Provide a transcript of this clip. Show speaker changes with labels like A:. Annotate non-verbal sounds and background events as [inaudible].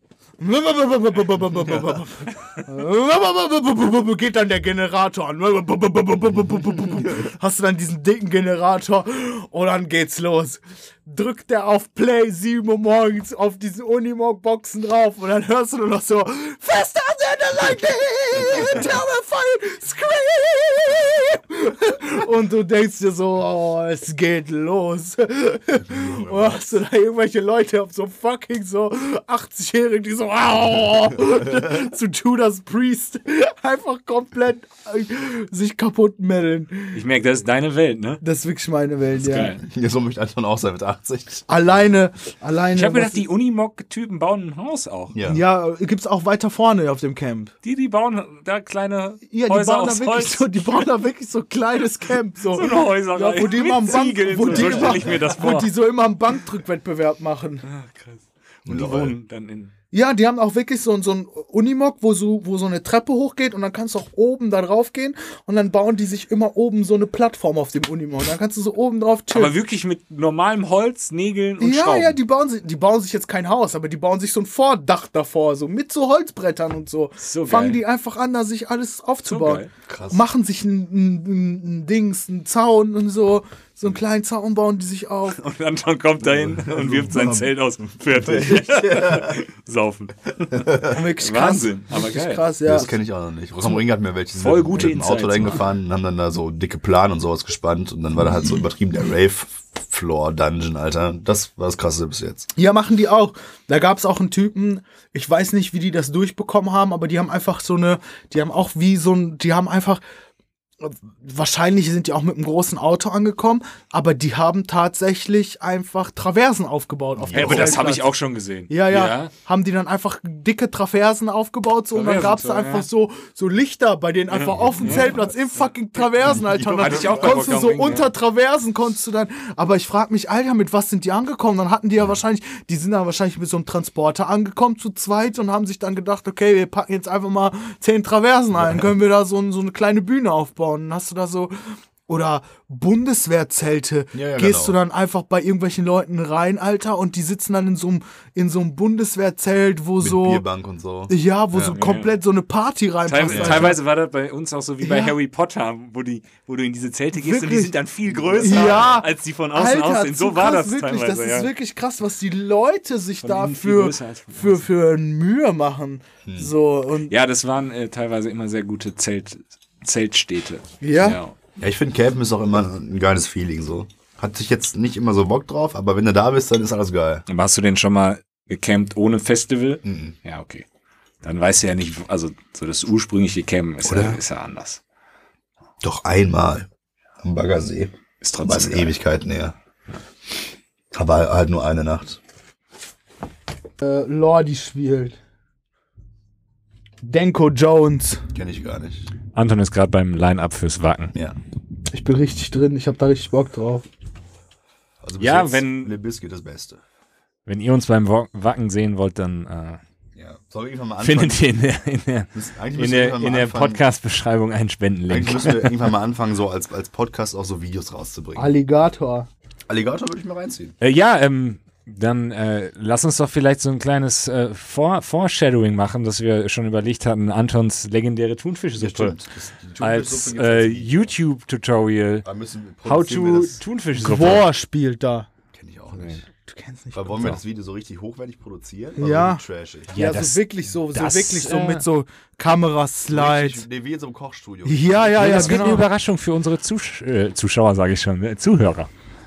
A: [laughs] Geht dann der Generator an. Hast du dann diesen dicken Generator und dann geht's los. Drückt der auf Play 7 Uhr morgens auf diesen Unimog-Boxen drauf und dann hörst du nur noch so Fest an der Lightning, terrifying scream. Und du denkst dir so, oh, es geht los. Und hast du da irgendwelche Leute auf so fucking so 80-Jährigen, die so au, zu Judas Priest einfach komplett äh, sich kaputt melden.
B: Ich merke, das ist deine Welt, ne?
A: Das ist wirklich meine Welt, ja.
B: Geil.
C: [laughs] Ja, so möchte Anton auch sein mit 80.
A: Alleine, alleine.
B: Ich habe
A: was-
B: gedacht, die Unimog-Typen bauen ein Haus auch.
C: Ja.
A: Ja, gibt's auch weiter vorne auf dem Camp.
B: Die, die bauen da kleine
A: Ja, die
B: Häuser
A: bauen, da
B: aus
A: wirklich
B: Holz.
A: so, die bauen da wirklich so ein kleines Camp.
B: [laughs]
A: So,
B: So eine Häuserei
A: Ja, wo die
B: mit
A: immer am Bank,
B: Ziegeln,
A: wo
B: so
A: die
B: stell
A: immer,
B: ich mir das
A: wo
B: vor.
A: die so immer am Bankdrückwettbewerb machen.
B: Ach, krass. Und die
C: Lol.
B: wohnen dann in
A: Ja, die haben auch wirklich so, so einen Unimog, wo so, wo so eine Treppe hochgeht und dann kannst du auch oben da drauf gehen und dann bauen die sich immer oben so eine Plattform auf dem Unimog. Dann kannst du so oben drauf chillen.
B: Aber wirklich mit normalem Holz, Nägeln und
A: ja,
B: Schrauben.
A: ja, die bauen, sich, die bauen sich jetzt kein Haus, aber die bauen sich so ein Vordach davor, so mit so Holzbrettern und so.
B: So
A: Fangen
B: geil.
A: die einfach an, da sich alles
B: So
A: aufzubauen.
B: geil.
C: Krass.
A: Machen sich ein, ein, ein, ein Dings, einen Zaun und so, so einen kleinen Zaun bauen die sich
B: [laughs]
A: auf.
B: Und Anton kommt dahin und wirft sein Zelt aus. Fertig. [laughs] Saufen.
A: Und wirklich krass.
B: Wahnsinn. Aber
A: Wirklich
B: geil.
A: krass, ja.
C: Das kenne ich auch noch nicht. Rossum Ring hat mir welche die sind
B: Voll
C: mit-
B: gute
C: mit dem Auto
B: Insights, ne?
C: dahin
B: Mann.
C: gefahren und haben dann da so dicke Plan und sowas gespannt und dann war da halt so
B: [laughs]
C: übertrieben der Rave Floor Dungeon, Alter. Das war das krasseste bis jetzt.
A: Ja, machen die auch. Da gab's auch einen Typen, ich weiß nicht, wie die das durchbekommen haben, aber die haben einfach so eine, die haben auch wie so ein, die haben einfach, wahrscheinlich sind die auch mit einem großen Auto angekommen, aber die haben tatsächlich einfach Traversen aufgebaut. Auf
B: Ja,
A: dem
B: aber das habe
A: Zeltplatz.
B: ich auch schon gesehen.
A: Ja, ja, Haben die dann einfach dicke Traversen aufgebaut so, und dann
B: Traversen,
A: gab's da
B: so,
A: einfach
B: ja.
A: so, so Lichter bei denen einfach auf dem Zeltplatz im fucking Traversen, Alter. Und dann
B: Hatte ich auch bei
A: konntest du
B: Rock
A: so
B: am Ring,
A: unter
B: ja.
A: Traversen konntest du dann. Aber ich frag mich, Alter, mit was sind die angekommen? Dann hatten die ja wahrscheinlich, die sind dann wahrscheinlich mit so einem Transporter angekommen zu zweit und haben sich dann gedacht, okay, wir packen jetzt einfach mal zehn Traversen ein, können wir da so, ein, so eine kleine Bühne aufbauen. Dann hast du da so. Oder Bundeswehrzelte.
C: Ja, ja,
A: Gehst du
C: genau.
A: dann dann einfach bei irgendwelchen Leuten rein, Alter, und die sitzen dann in so einem, in so einem Bundeswehrzelt, wo
C: Mit
A: so,
C: Bierbank und so.
A: ja, wo so komplett so eine Party
B: Teil,
A: reinpasst. Alter.
B: teilweise war das bei uns auch so wie bei
A: Ja.
B: Harry Potter, wo, die, wo du in diese Zelte gehst und die
A: Wirklich?
B: sind dann viel größer,
A: Ja.
B: als die von außen aussehen. So
A: zu
B: war
A: krass,
B: das
A: wirklich,
B: teilweise.
A: Das
B: ja.
A: ist wirklich krass, was die Leute sich
B: innen viel
A: dafür
B: größer als von
A: für, für Mühe machen. So, und
B: ja, das waren äh, teilweise immer sehr gute Zelt, Zeltstädte.
A: Ja.
C: Ja, ich finde Campen ist auch immer ein geiles Feeling so. Hat sich jetzt nicht immer so Bock drauf, aber wenn du da bist, dann ist alles geil.
B: Aber hast du denn schon mal gecampt ohne Festival?
C: Mhm.
B: Ja, okay. Dann weißt du ja nicht, also so das ursprüngliche Campen ist, ja,
C: Oder?
B: ist ja anders.
C: Doch einmal am Baggersee.
B: Ist
C: Aber
B: trotzdem
C: ist
B: geil.
C: Ewigkeiten her. Aber halt nur eine Nacht.
A: äh, Lordi spielt. Denko Jones.
C: Kenne ich gar nicht.
B: Anton ist gerade beim Line-Up fürs Wacken.
C: Ja.
A: Ich bin richtig drin, ich habe da richtig Bock drauf.
C: Also bis
B: Ja,
C: jetzt
B: wenn-
C: Lebiski das Beste.
B: Wenn ihr uns beim Wa- Wacken sehen wollt, dann äh,
C: Ja. Sollen wir irgendwann mal
B: findet ihr in der, in der,
C: Müssen- eigentlich
B: in
C: müssen wir
B: der,
C: irgendwann mal
B: in der
C: anfangen-
B: Podcast-Beschreibung einen
C: Eigentlich
B: Spendenlink. [laughs]
C: müssen wir irgendwann mal anfangen, so als, als Podcast auch so Videos rauszubringen.
A: Alligator.
C: Alligator würde ich mal reinziehen.
B: Äh, ja, ähm, dann äh, lass uns doch vielleicht so ein kleines äh, Vor Foreshadowing machen, dass wir schon überlegt hatten, Antons legendäre Thunfischsuppe
C: Das- die Thunfischsuppe
B: als
C: gibt's
B: äh,
C: jetzt nicht.
B: YouTube-Tutorial.
C: Da müssen wir
B: How
C: produzieren wir
B: to
C: das-
B: Thunfischsuppe.
A: Gwar spielt da.
C: Kenn ich auch nicht.
A: Du kennst nicht.
C: Weil wollen wir das Video so richtig hochwertig produzieren? Oder
A: Ja.
C: so Trashig.
B: Ja,
A: Ja,
B: das-
A: so wirklich so, so
B: das,
A: wirklich so
B: äh,
A: mit so Kameraslide.
C: Richtig, Nee, wie jetzt im Kochstudio.
A: Ja, ja,
B: Ja,
A: ja,
B: das wird eine
A: genau.
B: Überraschung für unsere Zusch äh, Zuschauer, sage ich schon, äh, Zuhörer.